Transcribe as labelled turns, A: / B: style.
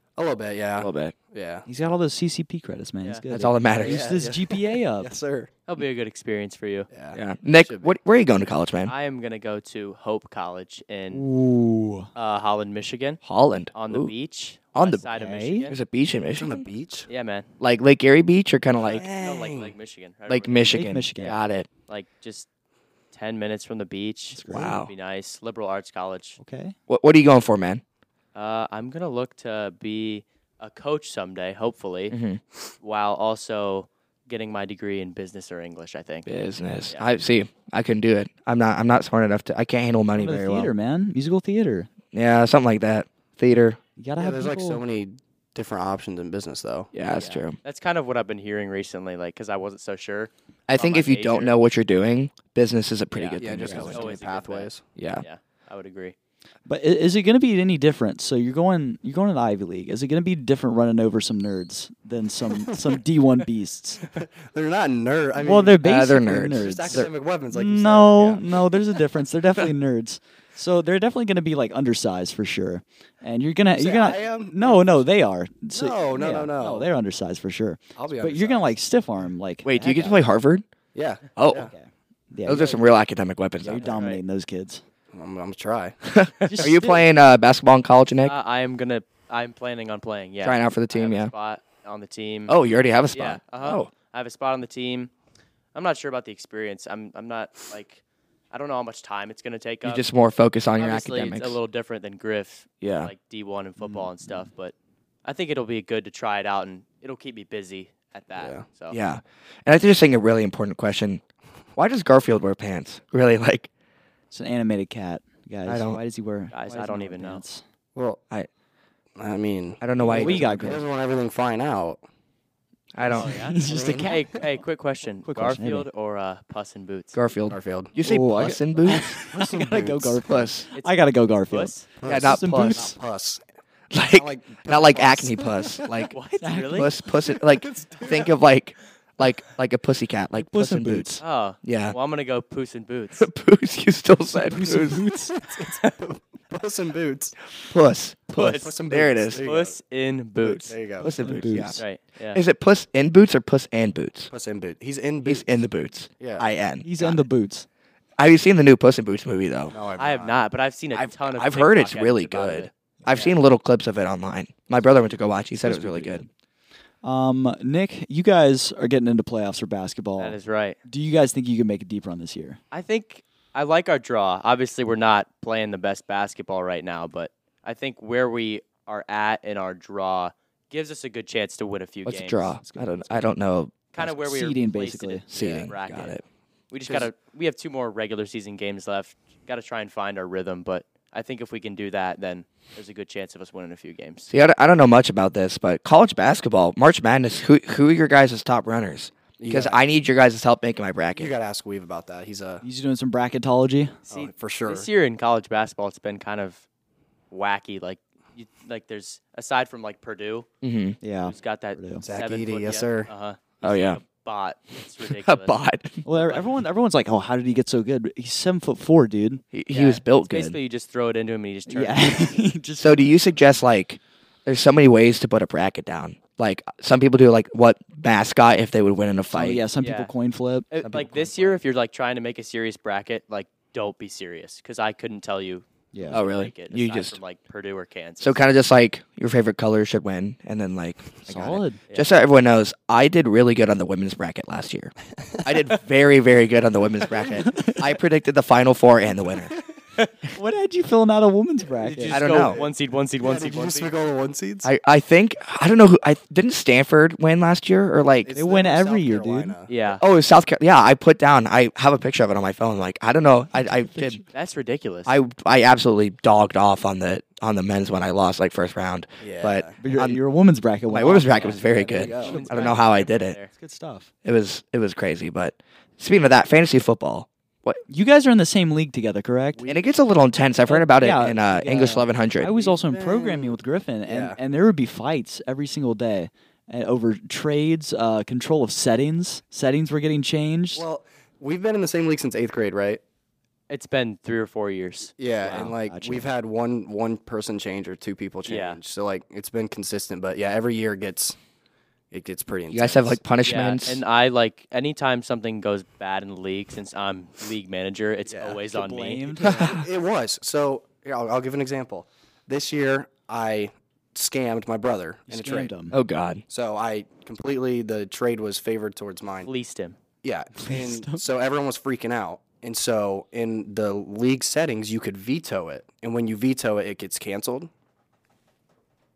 A: a little bit.
B: A
A: Yeah,
B: little bit.
A: yeah.
C: He's got all those CCP credits, man. He's
D: Yeah.
C: good.
B: That's all that matters.
C: Boost his GPA up.
A: sir.
D: That'll be a good experience for you.
A: Yeah.
B: Yeah. Nick,
A: Should be.
B: what, where are you going to college, man?
D: I am going to go to Hope College in
C: Ooh.
D: uh, Holland, Michigan
B: Holland.
D: on the
B: Ooh.
D: beach.
B: On the-
D: west side of
C: Hey.
D: Michigan.
B: There's a beach in
A: It's on the
B: Michigan.
A: beach.
D: Yeah, man.
B: Like Lake Erie Beach or kind of like
D: No, like
A: Dang.
D: Lake Michigan. right
B: Lake
D: over-
B: Michigan.
C: Michigan.
B: Got it.
D: Like just 10 minutes from the beach.
C: great.
B: Wow.
D: Would be nice. Liberal arts college.
C: Okay.
B: What, what are you going for, man?
D: Uh, I'm gonna look to be a coach someday, hopefully,
B: Mhm.
D: while also getting my degree in business or English. I think.
B: Business.
D: Yeah.
B: I see. I couldn't do it. I'm not. I'm not smart enough to. I can't handle money
C: Go to the
B: very
C: theater,
B: well.
C: man. Musical theater.
B: Yeah, something like that. Theater.
C: You gotta
A: Yeah,
C: have
A: there's like
C: people-
A: so many different options in business, though.
B: Yeah, that's
D: Yeah.
B: true.
D: That's kind of what I've been hearing recently, like because I wasn't so sure.
B: I think
D: my
B: if you don't
D: major.
B: know what you're doing, business is a pretty
D: Yeah.
B: good
D: Yeah,
B: thing
D: just
B: to go
D: as
B: into.
D: a- always good bet.
A: pathways.
B: Yeah.
D: Yeah, I would agree.
C: But i- is it going to be any different? So you're going you're going to the Ivy League. Is it going to be different running over some nerds than some some D1 beasts?
A: They're not nerd. I mean,
C: well, they're
B: uh, they're
C: basically
B: nerds.
A: they're just academic weapons. Like you said.
C: no,
A: Yeah.
C: no, there's a difference. They're definitely nerds. So they're definitely going to be like undersized for sure. And you're gonna
A: You
C: you're
A: say
C: gonna
A: I am?
C: no no they are So-
A: No, no,
C: yeah,
A: no, no.
C: they're undersized for sure.
A: I'll be.
C: But you're gonna
A: undersized.
C: like stiff arm like
B: Wait, do you
C: heck
B: get to
C: out.
B: play Harvard?
A: Yeah.
B: Oh,
A: Yeah.
C: Yeah,
B: those
C: you-
B: are some real academic weapons.
C: yeah, you're
B: out there.
C: dominating those kids.
A: I'm, I'm gonna try.
B: Are you playing uh, basketball in college, Nick?
D: Uh, I am gonna. I'm planning on playing. Yeah.
B: Trying out for the
D: I
B: team,
D: have a
B: yeah.
D: Spot on the team.
B: oh, you already have a
D: Yeah.
B: spot.
D: Uh-huh.
B: Oh,
D: I have a spot on the team. I'm not sure about the experience. I'm. I'm not like. I don't know how much time it's gonna take.
B: you
D: up.
B: just more focus on your
D: Obviously,
B: academics.
D: It's a little different than Griff.
B: Yeah.
D: Like D1 and football and stuff, but I think it'll be good to try it out and it'll keep me busy at that.
A: Yeah.
D: So
B: yeah, and I think you're saying a really important question. Why does Garfield wear pants? Really, like
C: It's an animated cat, guys.
B: I don't-
C: why does he wear?
D: Guys,
C: why
D: I
C: does he
D: don't
C: wear
D: even know.
C: pants?
A: Well,
B: I-
A: I mean,
B: I don't know why. he
C: we
B: doesn't
C: got
B: wear
A: he
B: pants.
A: doesn't want everything flying out.
B: I don't.
D: Oh,
C: He's just a cat.
D: Hey, hey, quick question.
C: Quick question,
D: Garfield or uh, Puss in Boots?
B: Garfield.
A: Garfield.
B: You say
C: Oh, I
B: puss
C: get-
B: in boots?
C: I gotta go Garfield.
B: Puss.
D: It's
C: I gotta go Garfield.
D: Puss?
B: Yeah, not
C: in
B: puss.
C: boots.
A: Puss.
B: Like
A: like
B: not like
A: puss.
B: acne puss. Like
D: What? Really?
B: puss puss. in- like think of like like like a pussy cat. Like
C: Puss
B: puss,
C: in
B: in boots.
D: Oh.
B: Yeah.
D: Well, I'm gonna go Puss in Boots.
B: Boots. You still said
C: Puss
B: puss.
C: in boots.
A: Puss in boots.
B: Puss.
D: Puss.
B: Puss.
A: Puss in
B: There it is.
A: boots. There you go.
D: Puss in Boots.
A: There you go.
B: Puss in
C: In
B: boots. Yeah.
C: boots.
D: Right. Yeah.
B: Is it puss in boots or puss and boots?
A: Puss in boot. He's in
B: He's
A: boots.
B: in the boots.
A: Yeah.
B: I N.
C: He's in the boots.
B: Have you seen the new Puss in Boots movie though?
A: No, I've
D: I have not, but I've seen a
B: I've,
D: ton of.
B: I've heard it's
D: TikTok
B: really
D: edits about
B: good.
D: it.
B: I've seen little clips of it online. My brother went to go watch. He said it
C: Supposed
B: was
C: to be
B: really
C: pretty
B: good.
C: Um, Nick, you guys are getting into playoffs for basketball.
D: That is right.
C: Do you guys think you can make a deep run this year?
D: I think I like our draw. Obviously, we're not playing the best basketball right now, but I think where we are at in our draw gives us a good chance to win a few
B: What's
D: games.
B: a draw? I don't. I don't know.
D: Kind of where we
C: Seeding,
D: are placed in
C: basically.
D: the
B: Seeding.
D: bracket.
B: Got it.
D: We just gotta. We have two more regular season games left. Got to try and find our rhythm, but I think if we can do that, then there's a good chance of us winning a few games.
B: See, I don't, I don't know much about this, but college basketball, March Madness. Who who are your guys' top runners? Because I need your guys' help making my
A: You
B: bracket.
A: gotta ask Weave about that. He's a
C: He's doing some bracketology.
D: See,
A: oh, for sure.
D: This year in college basketball, it's been kind of wacky. Like, you, like there's aside from like Purdue,
B: hmm
C: Yeah.
D: who's got that
C: Purdue.
A: Zach
D: seven
A: Edey,
D: foot-
A: yes,
D: yeah,
A: sir.
D: Uh-huh.
B: Oh,
D: He's
B: yeah.
D: like a bot. It's
B: A
D: ridiculous.
B: bot.
C: Well,
D: Like-
C: everyone, everyone's like, "Oh, how did he get so good?" He's seven foot four, dude.
B: He, he
D: Yeah,
B: was built
D: it's
B: good.
D: Basically, you just throw it into him and he just turns.
C: Yeah.
D: Yeah.
C: He just
B: So, do you suggest like? There's so many ways to put a bracket down. Like some people do, like what mascot if they would win in a
C: oh,
B: fight.
C: yeah. Some people
D: Yeah.
C: coin flip.
D: It- Uh, like this year, if you're like trying to make a serious bracket, like don't be serious because I couldn't tell you.
C: Yeah.
B: Oh really?
D: Make it,
B: You
D: aside
B: just
D: from, like Purdue or Kansas.
B: so kind of just like your favorite color should win, and then like I got it.
C: solid.
D: Yeah.
B: Just so everyone knows, I did really good on the women's bracket last year. I did very, very good on the women's bracket. I predicted the final four and the winner.
C: what had you filling out a woman's
D: Did you
C: bracket?
D: just
B: I don't
D: go
B: know.
D: One seed, one seed, one seed, one seed.
A: all the one seeds?
B: I, I think I don't know who I didn't Stanford win last year or like
C: They win every year, dude.
D: Yeah,
B: oh it was South Carolina. Yeah, I put down. I have a picture of it on my phone. Like I don't know. I, I did.
D: that's ridiculous.
B: I I absolutely dogged off on the on the men's when I lost like first round.
A: Yeah.
B: But
C: But your, your women's bracket.
B: um, my
C: went
B: women's
C: up.
B: bracket was very
A: there you
B: good.
A: go.
B: I
A: Women's
B: don't know how I did it.
D: There.
C: It's good stuff.
B: It was it was crazy. But speaking of that, fantasy football.
C: You guys are in the same league together, correct?
B: And it gets a little intense. I've heard about it
C: Yeah,
B: in uh,
C: yeah.
B: English 1100.
C: I was also in
A: We've
C: programming
A: been-
C: with Griffin, and,
A: Yeah.
C: and there would be fights every single day uh, over trades, uh, control of settings. Settings were getting changed.
A: Well, we've been in the same league since eighth grade, right?
D: It's been three or four years.
A: Yeah, and
C: Wow,
A: like
C: gotcha.
A: we've had one one person change or two people change.
D: Yeah.
A: So like it's been consistent, but yeah, every year gets it gets pretty intense.
B: You guys have like
D: Yeah,
B: punishments.
D: and uh, I like anytime something goes bad in the league, since I'm league manager, it's
A: Yeah.
D: always
C: Get
D: on me.
C: blamed.
A: it was. So here, I'll, I'll give an example. This year I scammed my brother in a
C: Scammed
A: trade.
C: 'em.
B: oh God.
A: So I completely the trade was favored towards mine.
D: Fleeced him.
A: Yeah. And so everyone was freaking out. And so in the league settings, you could veto it. And when you veto it, it gets canceled.